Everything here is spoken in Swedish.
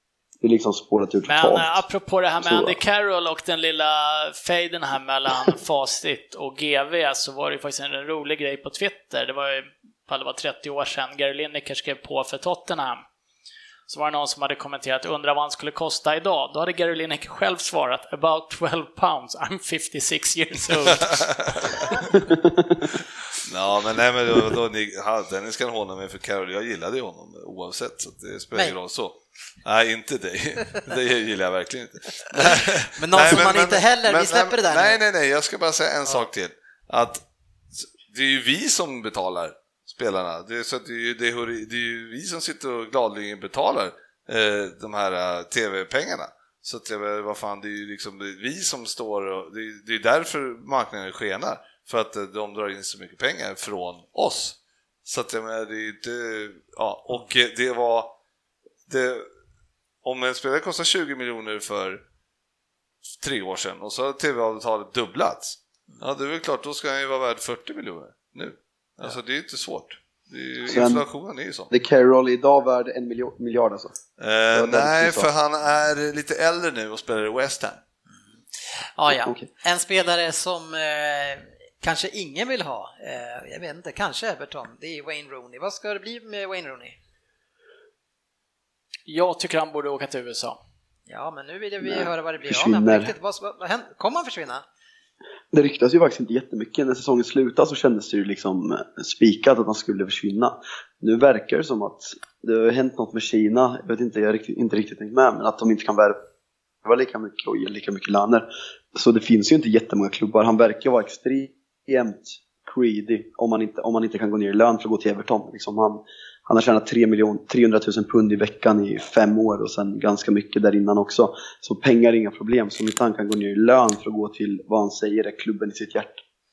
det är liksom spårat ur totalt. Men äh, apropå det här med Andy Carroll och den lilla fejden här mellan Facit och GV så var det ju faktiskt en rolig grej på Twitter. Det var ju, det var 30 år sedan, Gary Lineker skrev på för Tottenham. Så var det någon som hade kommenterat, undrar vad han skulle kosta idag? Då hade Gary Lineker själv svarat, about 12 pounds, I'm 56 years old. Ja, men nej, men då, då, ni, Dennis kan hålla mig för Carol, jag gillade ju honom oavsett, så det spelar ingen roll så. Nej, inte dig. Det gillar jag verkligen inte. Men någon nej, som men, man men, inte heller, men, vi släpper det där Nej, nu. nej, nej, jag ska bara säga en ja. sak till. Att det är ju vi som betalar spelarna. Det är, så det är, ju, det är, det är ju vi som sitter och gladeligen betalar eh, de här uh, tv-pengarna. Så att, vad fan, det är ju liksom är vi som står och det är, det är därför marknaden skenar. För att eh, de drar in så mycket pengar från oss. Så att jag menar, det är inte... Ja, och eh, det var... Det, om en spelare kostar 20 miljoner för tre år sedan och så har tv-avtalet dubblats. Ja, det är väl klart, då ska han ju vara värd 40 miljoner nu. Alltså det är inte svårt. Är, Sen, inflationen är ju så. Det är Carroll idag värd en miljard alltså? Eh, nej, för han är lite äldre nu och spelar i West Ham. Ja, ja. En spelare som eh, kanske ingen vill ha, eh, jag vet inte, kanske Everton, det är Wayne Rooney. Vad ska det bli med Wayne Rooney? Jag tycker han borde åka till USA. Ja, men nu vill vi Nej, höra vad det blir av honom. Vad, vad, kommer han försvinna? Det ryktas ju faktiskt inte jättemycket. När säsongen slutade så kändes det ju liksom eh, spikat att han skulle försvinna. Nu verkar det som att det har hänt något med Kina, jag vet inte, jag har riktigt, inte riktigt tänkt med, men att de inte kan värva lika mycket och ge lika mycket löner. Så det finns ju inte jättemånga klubbar. Han verkar vara extremt extremt greedy om man inte, om man inte kan gå ner i lön för att gå till Everton. Liksom han, Han har tjänat 3 miljon, 300 000 pund i veckan i fem år och sen ganska mycket där innan också. Så pengar är inga problem, så om inte han kan gå ner i lön för att gå till vad han säger är klubben i sitt hjärta.